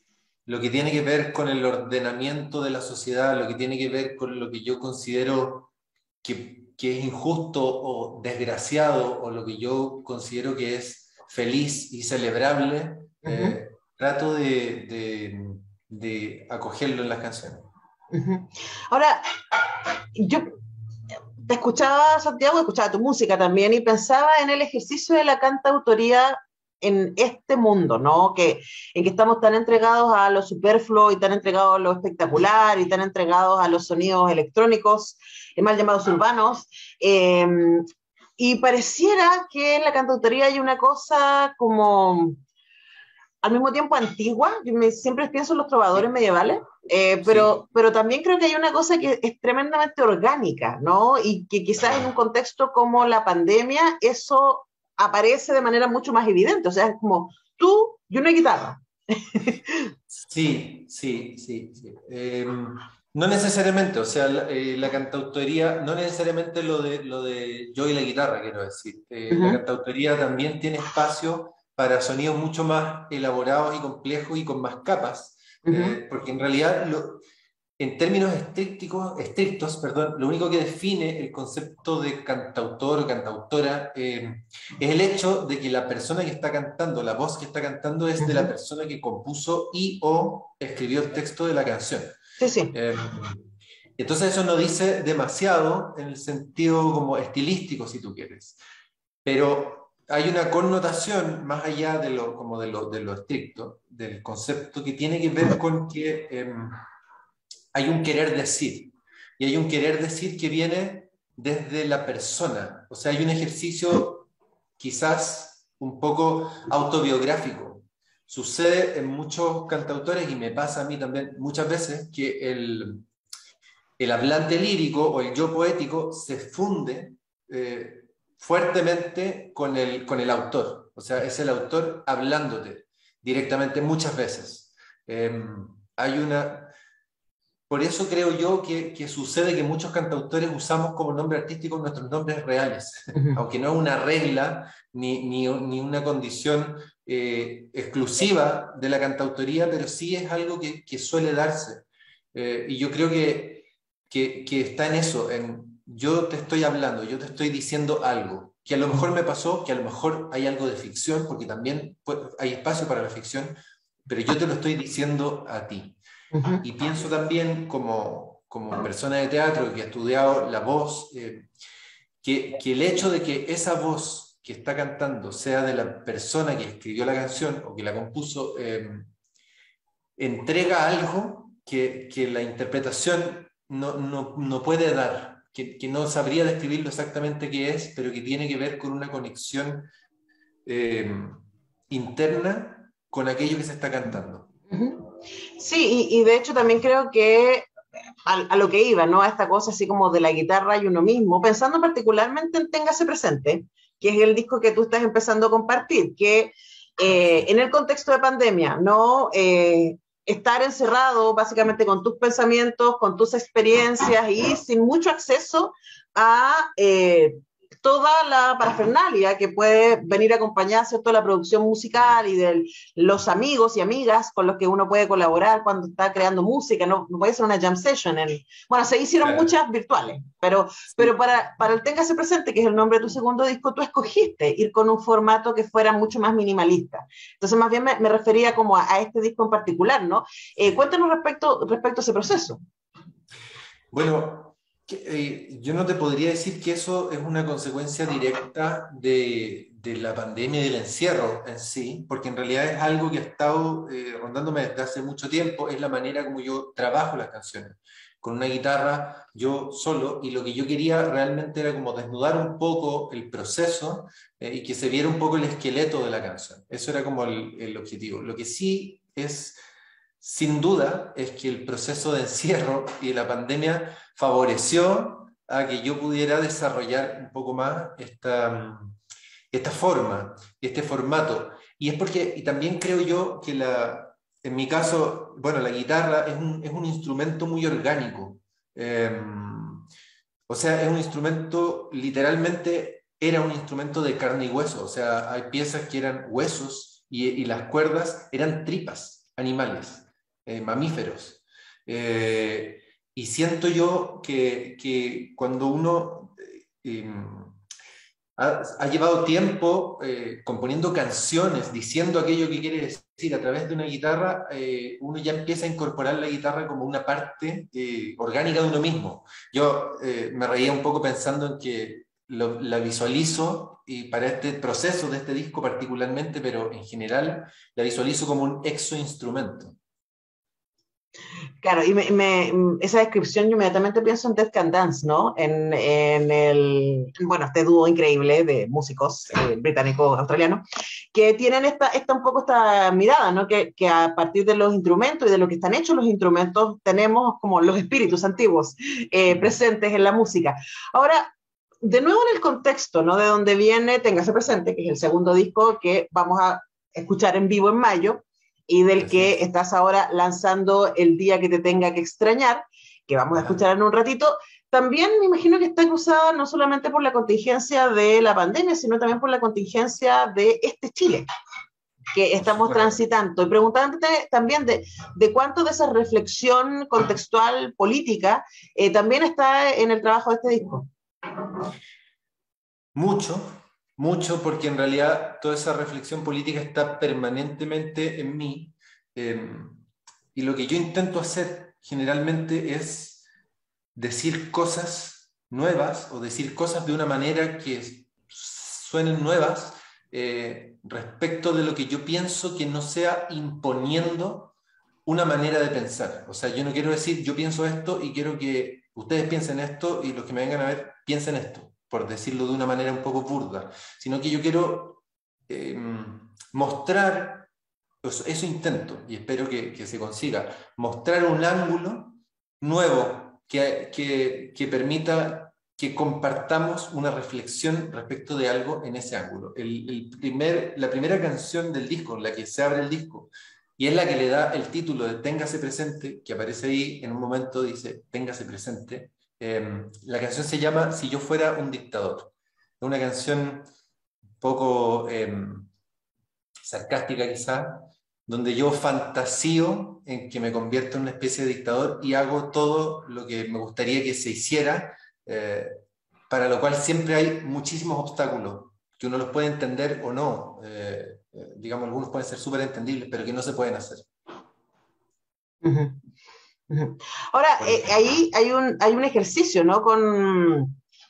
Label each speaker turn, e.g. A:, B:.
A: lo que tiene que ver con el ordenamiento de la sociedad, lo que tiene que ver con lo que yo considero que que es injusto o desgraciado o lo que yo considero que es feliz y celebrable, eh, trato de, de, acogerlo en las canciones.
B: Ahora, yo te escuchaba, Santiago, escuchaba tu música también y pensaba en el ejercicio de la cantautoría en este mundo, ¿no? Que, en que estamos tan entregados a lo superfluo y tan entregados a lo espectacular y tan entregados a los sonidos electrónicos, eh, mal llamados urbanos. Em, y pareciera que en la cantautoría hay una cosa como al mismo tiempo antigua, yo me, siempre pienso en los trovadores medievales, eh, pero, pero también creo que hay una cosa que es tremendamente orgánica, ¿no? Y que quizás en un contexto como la pandemia, eso aparece de manera mucho más evidente. O sea, es como tú y una guitarra.
A: Sí, sí, sí. Em, no necesariamente, o sea, la, eh, cantautoría, no necesariamente lo de, lo de yo y la guitarra, quiero decir. Eh, la cantautoría también tiene espacio para sonidos mucho más elaborados y complejos y con más capas, eh, porque en realidad lo, en términos estrictos, estrictos perdón, lo único que define el concepto de cantautor o cantautora eh, es el hecho de que la persona que está cantando, la voz que está cantando es de la persona que compuso y o escribió el texto de la canción.
B: Sí, sí.
A: Eh, entonces eso no dice demasiado en el sentido como estilístico, si tú quieres. Pero hay una connotación más allá de lo, como de lo, de lo estricto, del concepto, que tiene que ver con que... Em, hay un querer decir. Y hay un querer decir que viene desde la persona. O sea, hay un ejercicio quizás un poco autobiográfico. Sucede en muchos cantautores y me pasa a mí también muchas veces que el, el hablante lírico o el yo poético se funde eh, fuertemente con el, con el autor. O sea, es el autor hablándote directamente muchas veces. Em, hay una... Por eso creo yo que, que, sucede que muchos cantautores usamos como nombre artístico nuestros nombres reales, aunque no es una regla ni, ni, ni una condición eh, exclusiva de la cantautoría, pero sí es algo que, que suele darse. Eh, y yo creo que, que, que, está en eso, en yo te estoy hablando, yo te estoy diciendo algo, que a lo mejor me pasó, que a lo mejor hay algo de ficción, porque también hay espacio para la ficción, pero yo te lo estoy diciendo a ti. Y pienso también como, como persona de teatro que ha estudiado la voz, eh, que, que, el hecho de que esa voz que está cantando sea de la persona que escribió la canción o que la compuso, eh, entrega algo que, que, la interpretación no, no, no puede dar, que, que, no sabría describirlo exactamente qué es, pero que tiene que ver con una conexión eh, interna con aquello que se está cantando.
B: Sí, y, de hecho también creo que a, a, lo que iba, ¿no? A esta cosa así como de la guitarra y uno mismo, pensando particularmente en Téngase Presente, que es el disco que tú estás empezando a compartir, que eh, en el contexto de pandemia, ¿no? Eh, estar encerrado básicamente con tus pensamientos, con tus experiencias y sin mucho acceso a eh, toda la parafernalia que puede venir a acompañar toda la producción musical y de los amigos y amigas con los que uno puede colaborar cuando está creando música, no, no puede ser una jam session. En, bueno, se hicieron claro. muchas virtuales, pero, pero para, para el Téngase Presente, que es el nombre de tu segundo disco, tú escogiste ir con un formato que fuera mucho más minimalista. Entonces, más bien me, me refería como a, a, este disco en particular, ¿no? Eh, cuéntanos respecto, respecto a ese proceso.
A: Bueno, eh, yo no te podría decir que eso es una consecuencia directa de, de, la pandemia y del encierro en sí, porque en realidad es algo que ha estado eh, rondándome desde hace mucho tiempo, es la manera como yo trabajo las canciones, con una guitarra, yo solo, y lo que yo quería realmente era como desnudar un poco el proceso eh, y que se viera un poco el esqueleto de la canción. Eso era como el, el objetivo. Lo que sí es sin duda es que el proceso de encierro y la pandemia favoreció a que yo pudiera desarrollar un poco más esta, esta forma, este formato. Y es porque, y también creo yo que la, en mi caso, bueno, la guitarra es un, es un instrumento muy orgánico. Eh, o sea, es un instrumento, literalmente era un instrumento de carne y hueso. O sea, hay piezas que eran huesos y, y las cuerdas eran tripas animales eh, mamíferos. Eh, y siento yo que, que cuando uno eh, ha, ha, llevado tiempo componiendo canciones, diciendo aquello que quiere decir a través de una guitarra, uno ya empieza a incorporar la guitarra como una parte orgánica de uno mismo. Yo me reía un poco pensando en que la visualizo y para este proceso de este disco particularmente, pero en general la visualizo como un exoinstrumento.
B: Claro, y me, me, esa descripción yo inmediatamente pienso en Death Can Dance, ¿no? En, en el, bueno, este dúo increíble de músicos eh, británicos australianos, que tienen esta, esta un poco esta mirada, ¿no? Que, que, a partir de los instrumentos y de lo que están hechos los instrumentos, tenemos como los espíritus antiguos eh, presentes en la música. Ahora, de nuevo en el contexto, ¿no? De donde viene Téngase Presente, que es el segundo disco que vamos a escuchar en vivo en mayo, y del que es. estás ahora lanzando el día que te tenga que extrañar, que vamos a escuchar en un ratito. También me imagino que está cruzada no solamente por la contingencia de la pandemia, sino también por la contingencia de este Chile que estamos transitando. Y preguntándote también de, de, cuánto de esa reflexión contextual política eh, también está en el trabajo de este disco.
A: Mucho, mucho porque en realidad toda esa reflexión política está permanentemente en mí eh, y lo que yo intento hacer generalmente es decir cosas nuevas o decir cosas de una manera que suenen nuevas eh, respecto de lo que yo pienso que no sea imponiendo una manera de pensar. O sea, yo no quiero decir yo pienso esto y quiero que ustedes piensen esto y los que me vengan a ver piensen esto por decirlo de una manera un poco burda, sino que yo quiero eh, mostrar, pues eso intento y espero que, que, se consiga, mostrar un ángulo nuevo que, que, que, permita que compartamos una reflexión respecto de algo en ese ángulo. El, el primer, la primera canción del disco, la que se abre el disco, y es la que le da el título de Téngase presente, que aparece ahí en un momento, dice Téngase presente. Em, la canción se llama Si yo fuera un dictador. Es una canción un poco em, sarcástica quizá, donde yo fantasío en que me convierto en una especie de dictador y hago todo lo que me gustaría que se hiciera, eh, para lo cual siempre hay muchísimos obstáculos, que uno los puede entender o no. Eh, eh, digamos, algunos pueden ser súper entendibles, pero que no se pueden hacer.
B: Ahora, ahí hay un, hay un ejercicio, ¿no? Con,